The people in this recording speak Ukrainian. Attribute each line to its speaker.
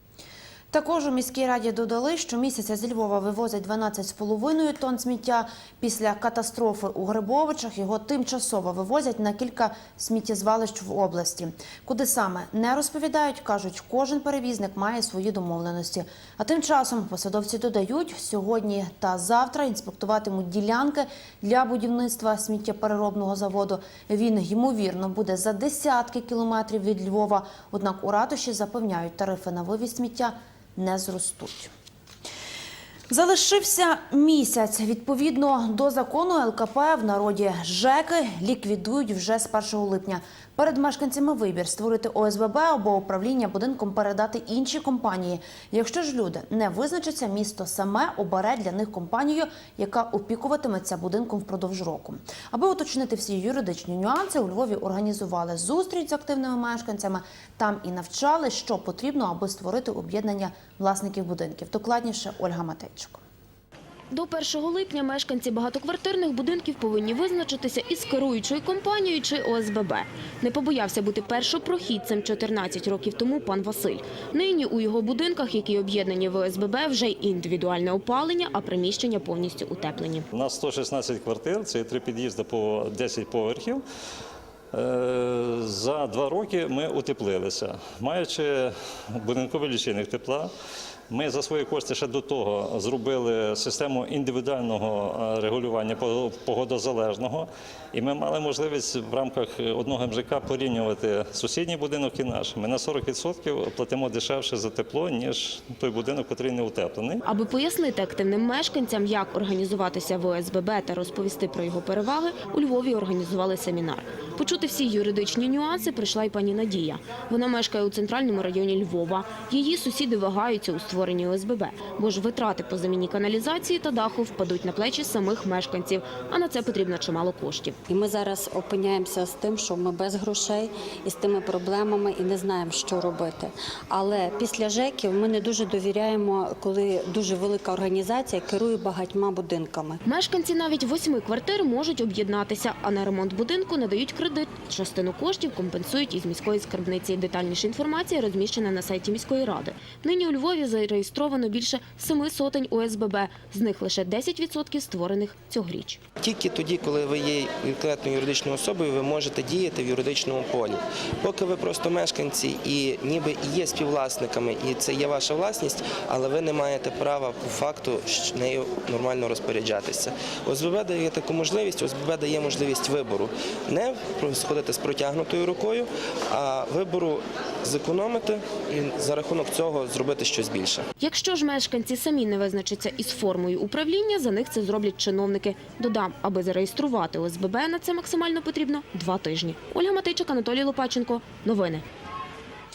Speaker 1: Також у міській раді додали, що місяця зі Львова вивозять 12,5 тонн сміття. Після катастрофи у Грибовичах його тимчасово вивозять на кілька сміттєзвалищ в області. Куди саме не розповідають, кажуть, кожен перевізник має свої домовленості. А тим часом посадовці додають, сьогодні та завтра інспектуватимуть ділянки для будівництва сміттєпереробного заводу. Він ймовірно буде за десятки кілометрів від Львова. Однак у ратуші запевняють, тарифи на вивіз сміття не зростуть. Залишився місяць. Відповідно до закону ЛКП в народі ЖЕКи ліквідують вже з 1 липня. Перед мешканцями вибір створити ОСББ або управління будинком передати іншій компанії. Якщо ж люди не визначаться, місто саме обере для них компанію, яка опікуватиметься будинком впродовж року. Аби уточнити всі юридичні нюанси, у Львові організували зустріч з активними мешканцями. Там і навчали, що потрібно, аби створити об'єднання власників будинків. Докладніше Ольга Матейчук.
Speaker 2: До 1 липня мешканці багатоквартирних будинків повинні визначитися із керуючою компанією чи ОСББ. Не побоявся бути першопрохідцем 14 років тому пан Василь. Нині у його будинках, які об'єднані в ОСББ, вже й індивідуальне опалення, а приміщення повністю утеплені.
Speaker 3: У нас 116 квартир, це три під'їзди по 10 поверхів. Е, За два роки ми утеплилися. Маючи будинковий лічильник тепла, ми за свої кошти ще до того зробили систему індивідуального е, регулювання по- погодозалежного, і ми мали можливість в рамках одного МЖК порівнювати сусідній будинок і наш. Ми на 40% платимо дешевше за тепло, ніж той будинок, який не утеплений.
Speaker 2: Аби пояснити активним мешканцям, як організуватися в ОСББ та розповісти про його переваги, у Львові організували семінар. Почути всі юридичні нюанси прийшла й пані Надія. Вона мешкає у центральному районі Львова. Її сусіди вагаються у створенні ОСББ, бо ж витрати по заміні каналізації та даху впадуть на плечі самих мешканців, а на це потрібно чимало коштів.
Speaker 4: І ми зараз опиняємося з тим, що ми без грошей і з тими проблемами і не знаємо, що робити. Але після ЖЕКів ми не дуже довіряємо, коли дуже велика організація керує багатьма будинками.
Speaker 2: Мешканці навіть восьми квартир можуть об'єднатися, а на ремонт будинку надають кредит. Частину коштів компенсують із міської скарбниці. Детальніша інформація розміщена на сайті міської ради. Нині у Львові зареєстровано більше семи сотень ОСББ. З них лише 10% створених цьогоріч.
Speaker 5: Тільки тоді, коли ви є конкретною юридичною особою, ви можете діяти в юридичному полі. Поки ви просто мешканці і ніби є співвласниками, і це є ваша власність, але ви не маєте права по факту нею нормально розпоряджатися. ОСББ дає таку можливість, ОСББ дає можливість вибору. Не сходити з протягнутою рукою, а вибору зекономити і за рахунок цього зробити щось більше.
Speaker 2: Якщо ж мешканці самі не визначаться із формою управління, за них це зроблять чиновники. Додам, аби зареєструвати ОСББ, на це максимально потрібно два тижні. Ольга Матейчик, Анатолій Лопаченко. Новини.